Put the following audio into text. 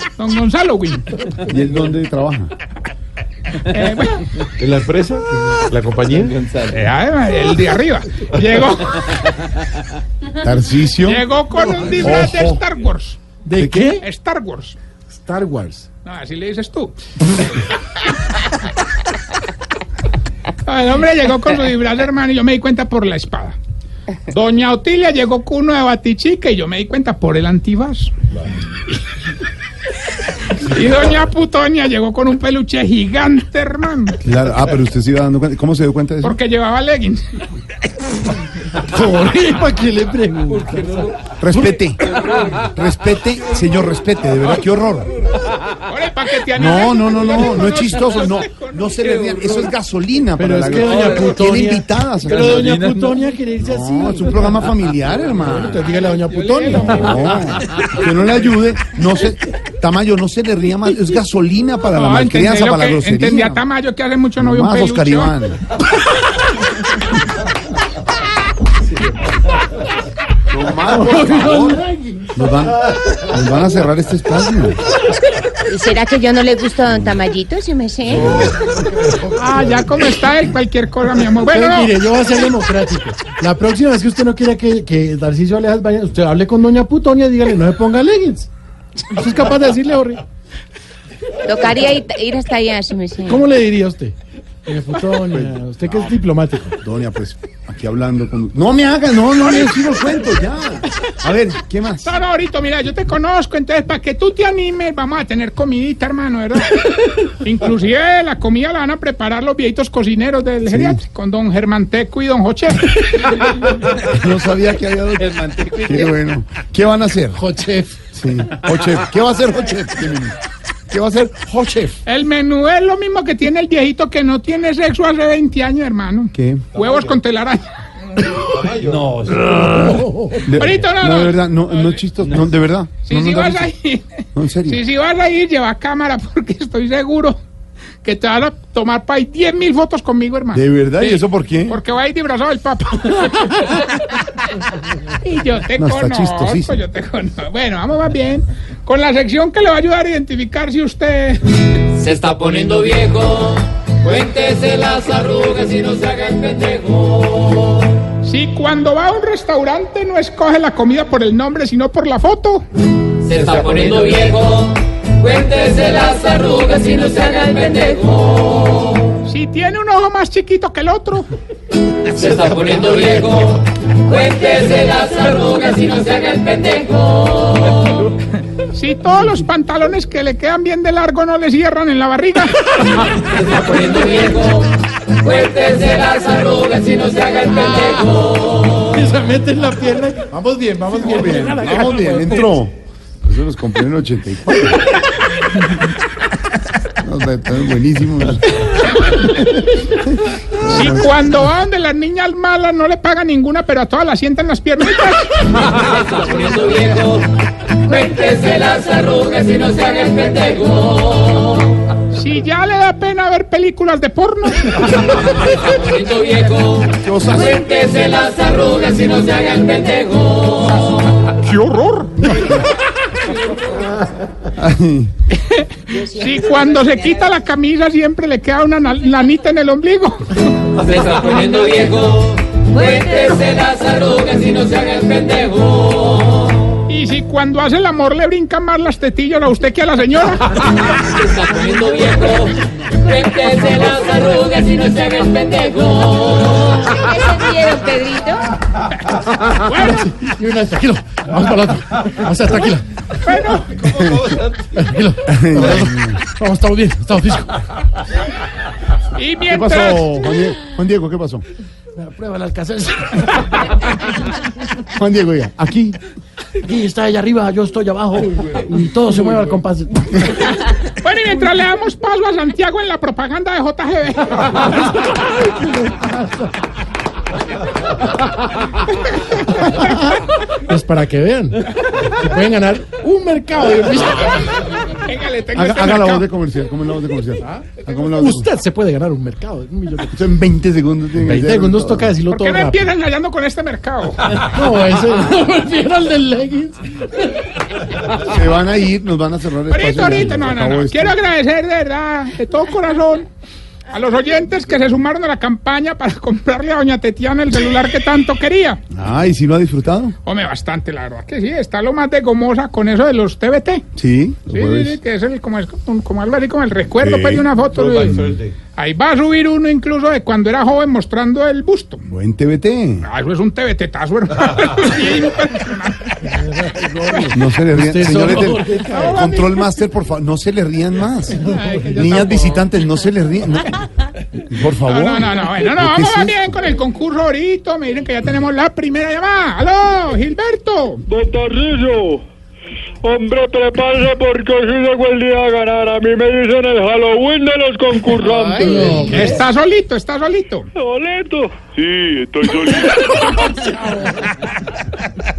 Don Gonzalo Win. ¿Y él dónde trabaja? Eh, bueno, ¿En la empresa? ¿La compañía? eh, además, el de arriba. Llegó, Tarcicio. llegó con un disfraz de Ojo. Star Wars. ¿De qué? Star Wars. Star Wars. No, Ah, así le dices tú. Ah, El hombre llegó con su disfraz, hermano, y yo me di cuenta por la espada. Doña Otilia llegó con uno de batichica y yo me di cuenta por el antivas. Y doña Putonia llegó con un peluche gigante, hermano, Claro. Ah, pero usted se iba dando cuenta. ¿Cómo se dio cuenta de eso? porque llevaba leggings. ¿Para qué le pregunta? Respete. Respete, señor, respete. De verdad, qué horror. Ore, pa' que te No, animes. no, no, no. No es chistoso. No, no se le rían. Eso es gasolina para la Tiene invitadas. a gasolina. Putonia quiere irse así. No, es un programa familiar, hermano. Te diga la doña Putonia. No, que no le ayude. No se, Tamayo, no se le ría más. Es gasolina para la No, Ah, entendí malcrianza, lo para la que- Entendí grosería. a Tamayo que hace mucho no vio un Más peluche. Oscar Iván. Tomás, por favor. Nos van, nos van a cerrar este espacio. ¿Será que yo no le gusto a Don Tamayito? Si me sé. Ah, ya como está él, cualquier cosa, mi amor. Bueno, Pero no. mire, yo voy a ser democrático. La próxima vez que usted no quiera que, que Darciso Alejas vaya, usted hable con doña Putonia y dígale, no se ponga leggings. ¿Usted es capaz de decirle, Jorge? Tocaría ir, ir hasta allá, si me sé. ¿Cómo le diría a usted? Doña Putonia, usted que es diplomático. Doña, pues, aquí hablando con. No me hagas, no, no le sigo cuento, ya. A ver, ¿qué más? No, no, ahorita, mira, yo te conozco, entonces para que tú te animes, vamos a tener comidita, hermano, ¿verdad? Inclusive la comida la van a preparar los viejitos cocineros del geriátrico, con don Germán Teco y don Joche. No sabía que había dos. Qué bueno. ¿Qué van a hacer? Jochef. Sí. Jochef. ¿Qué va a hacer Jochef? Qué menú. ¿Qué va a hacer Jochef? El menú es lo mismo que tiene el viejito que no tiene sexo hace 20 años, hermano. ¿Qué? Huevos con telaraña. De- Ahorita no, de no. verdad, no, no es chistoso, no, de verdad. Si no, sí, no, da vas risa. a ir, No, en serio. si sí, vas a ir, lleva cámara porque estoy seguro que te van a tomar para ahí 10 mil fotos conmigo, hermano. De verdad, ¿y eso por qué? Porque va a ir disfrazado el Papa. y yo te No, está conozco, chistosísimo. yo te conozco. Bueno, vamos más bien con la sección que le va a ayudar a identificar si usted... Se está poniendo viejo, cuéntese las arrugas y no se haga el pendejo. Si cuando va a un restaurante no escoge la comida por el nombre, sino por la foto. Se está poniendo viejo, cuéntese las arrugas y no se haga el pendejo. Si tiene un ojo más chiquito que el otro. Se está poniendo viejo, cuéntese las arrugas y no se haga el pendejo. Si todos los pantalones que le quedan bien de largo no le cierran en la barriga. Se está poniendo viejo, cuéntese las arrugas y no se haga el pendejo. Y se mete en la pierna. Vamos bien, vamos bien. Muy bien, vamos bien, entró. Eso los compré en 84. No, está- está buenísimo. Si cuando va donde las niñas malas no le paga ninguna, pero a todas las sientan las piernitas. Se está poniendo viejo, cuéntese las arrugas y no se haga el pendejo. Si ya le da pena ver películas de porno. Poniendo viejo, cuéntese las arrugas y no se haga el pendejo. ¡Qué horror! Si cuando se quita la camisa siempre le queda una na- lanita en el ombligo. Se está poniendo viejo, cuéntese las arrugas y no se haga el pendejo. Y si cuando hace el amor le brincan más las tetillas a usted que a la señora. Se está poniendo viejo, cuéntese las arrugas y no se haga el pendejo. ¿Qué se ríe, don Pedrito? Y una, tranquilo. Vamos para la otra. Vamos, tranquila. Bueno, Tranquilo. Vamos, estamos bien, estamos fisco. y ¿Qué mientras, pasó, Juan Die- Juan Diego? ¿Qué pasó? Prueba el alcance. Juan Diego, diga, aquí. Aquí está ella arriba, yo estoy abajo. Y todo se mueve al compás. bueno, y mientras le damos paso a Santiago en la propaganda de JGB. Pues para que vean. Se pueden ganar un mercado de Venga, le tengo Haga, este haga la voz mercado. de comercial. ¿Cómo es la voz de comercial? Ah, Hagamos la voz de Usted se puede ganar un mercado de un millón de pesos. comercial. En 20 segundos. tiene que 20 hacer segundos todo. Pues toca decirlo ¿Por todo qué no rápido. empiezan hallando con este mercado? No, ese no prefiero al del leggings. Se van a ir, nos van a cerrar el espacio. Ahorita, ahorita, no, no, Acabó no. esto. Quiero agradecer de verdad, de todo corazón, A los oyentes que se sumaron a la campaña para comprarle a doña Tetiana el celular que tanto quería. Ah, ¿y si lo ha disfrutado? Hombre, bastante, la verdad que sí. Está lo más de gomosa con eso de los TBT. Sí. los Sí, sí, jueves. sí, que es el, como, es, como, como algo así como el recuerdo, pues, de una foto. de- ahí va a subir uno incluso de cuando era joven mostrando el busto. Buen TBT. Ah, eso es un tebetetazo, hermano. Sí, pues, impresionante. No se le rían. Usted Señores solo. del- Control Master, por favor, no se le rían más. Niñas visitantes, no se le rían. no. Por favor. No, no, no, bueno, no, ¿Qué vamos es a esto? bien con el concurso ahorita. Miren que ya tenemos la primera llamada. ¡Aló, Gilberto! Botarrillo. Hombre, prepárese porque hoy llegó el día a ganar. A mí me dicen el Halloween de los concursantes. Está solito, está solito. Solito. Sí, estoy solito.